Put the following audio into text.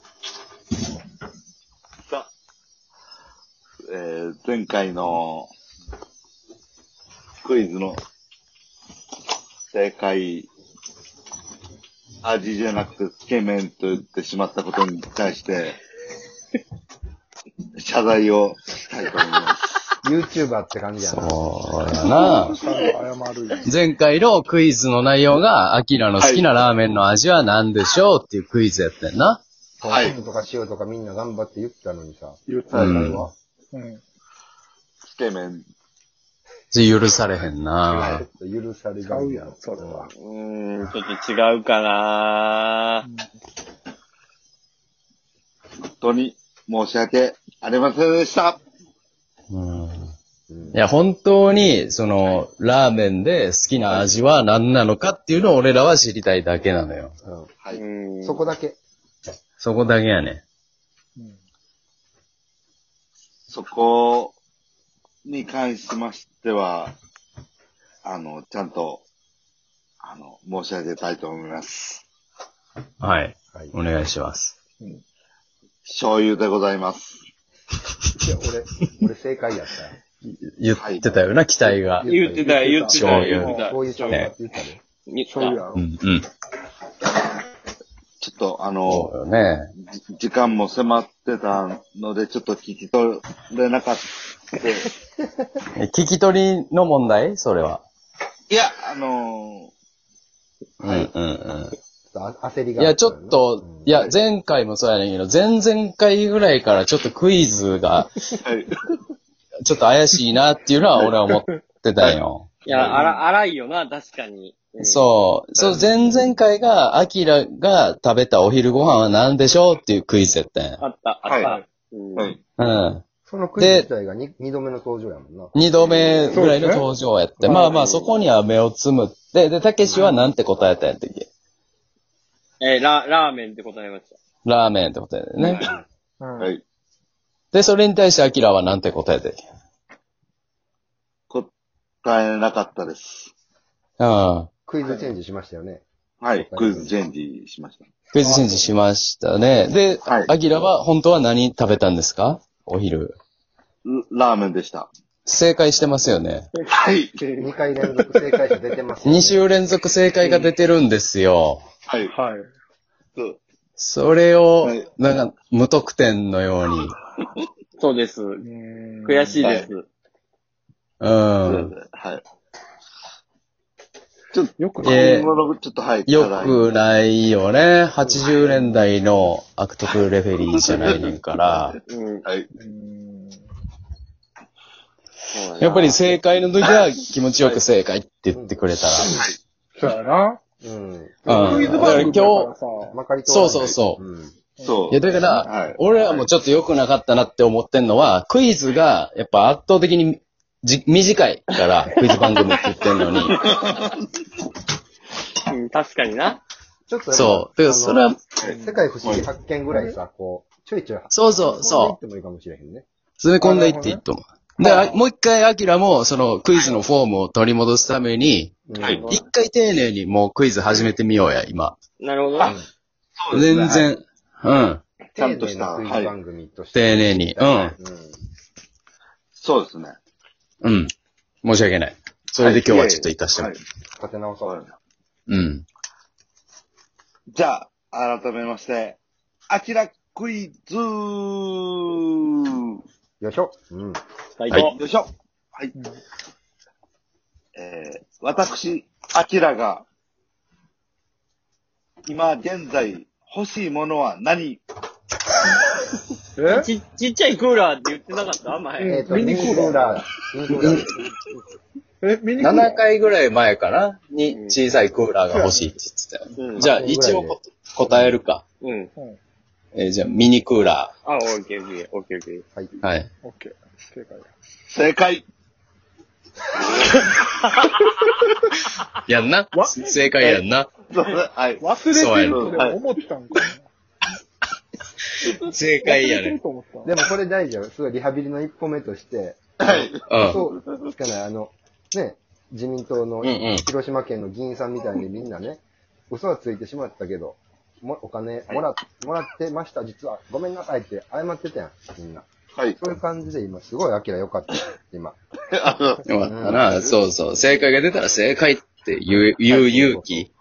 さあ、えー、前回のクイズの正解、味じゃなくてつけ麺と言ってしまったことに対 して、謝罪をしたいと思います。 YouTuber って感じやな。そうやな。前回のクイズの内容が、アキラの好きなラーメンの味は何でしょうっていうクイズやったんな。ははいい。とか塩とかみんな頑張って言ってたのにさ。言ったうらん。うん。つけ麺、じゃ許されへんなちょっ。と許されちがゃいうなやん、それは。。うーん、ちょっと違うかな本当に申し訳ありませんでした。うん。うんいや、本当に、その、ラーメンで好きな味は何なのかっていうのを俺らは知りたいだけなのよ。うんはうい。ん。そこだけ。そこだけやね。うんそこに関しましては、あの、ちゃんと、あの、申し上げたいと思います。はい。はい。いお願いします。醤油でございます。や、俺、俺正解やっ言ってたよな、期待 が。言ってた、言って醤た、油た言ってよ。た。こういう醤醤油油って言ったで。言っそうたやろう。ん、うん。ちょっと、あその、うよね。じ時間も迫ってたので、ちょっと聞き取れなか った。いえ聞き取りの問題それは。や、あの、うん、うん、うん。ちょっとあ焦りいが。や、ちょっと、いや、前回もそうやねんけど、前々回ぐらいからちょっとクイズはが、い。ちょっと怪しいなっていうのは俺は思ってたんよ。いや、荒荒いよな、確かに。うそう。そう、前々回が、アキラが食べたお昼ご飯は何でしょうっていうクイズやったんん。あった、あはった。うんはい。や。うん。そのクイズ自体が 2, 度目の登場やもんな。二度目ぐらいの登場やって。そうですねまあまあ、そこには目をつむって、で、たけしはなんて答えたんやったっけえーラ、ラーメンって答えました。ラーメンって答えだよね。うんはい。で、それに対してアキラはなんて答えたっけ答えなかったです。うん。クイズチェンジしましたよね。はい。クイズチェンジしましクイズチェンジしましたね。で、た。はい。アキラは本当は何食べたんですかお昼。ラーメンでした。正解してますよね。はい。 2回連続正解者出てますよね。 2週連続正解が出てるんですよ。はい。はい。そうそれをはい、なんか、無得点のように。そうです。悔悔しいです。うん。はい。ちょっと、よくえー今のちょっと、はい。よくないよね。80年代の悪徳レフェリーじゃないねんから。うん。はい。うんそうなやっぱり、正解の時は気持ちよく正解って言ってくれたそうやな。うん。ら。うクん。イだズか番ら組今日だから、さ。まかりとそうそうそう。うん。そう。いや、だから、はい俺らもちょっと良くなかったなって思ってんのは、クイズが、やっぱ圧倒的にじ短い から、クイズ番組って言ってんのに。うん、確かにな。ちょっとやっぱそう。だからそれは、世界不思議発見ぐらいさ、こう、ちょいちょい発そうそそうう、そ言ってもいいかもしれへんね。う。詰め込んでいっていいと思う。で、あもう一回、アキラも、その、クイズのフォームを取り戻すために、うんはい一回丁寧にもうクイズ始めてみようや、今。なるほどな。そうですね全然、うん。ちゃんとした丁寧なクイズ番組として。丁寧に。うん。うそうですね。うん。申し訳ない。それで今日はちょっと活かしてもらう。ん。立て直そう。はいうん。じゃあ、改めまして、アキラクイズよよいしょ。うん。最は高。いしょはい。えー、私、アキラが、今現在欲しいものは何えち、ちっちゃいクーラーって言ってなかった前。えっと、ミニミクニークーラーラー。ミニクーラー。え、ミニクーラ7回ぐらい前かなに小さいクーラーが欲しいって言ってたうよ。んじゃあ一応こ答えるか。うん。えーじゃあミニクーラあ、オッケーオッケー、オッケーオッケー。ー。はい。ーオッケー。正解だ。正解 やんなわ正解やんな。そうはい。忘れてるとでも思ったんか正な。解や忘れてねる。と思ったんでもこれ大事よ。すごいリハビリの一歩目として、はい。うん。そう、つかない、あの、ね、自民党のうんうん広島県の議員さんみたいにみんなね、嘘はついてしまったけど、もお金もらもらってました、実は。ごめんなさいって謝ってたやん、みんな。はい。そういう感じで今、すごいアキラ良かった、今。あのよかったな、そうそう。正解が出たら正解って言う、言う勇気。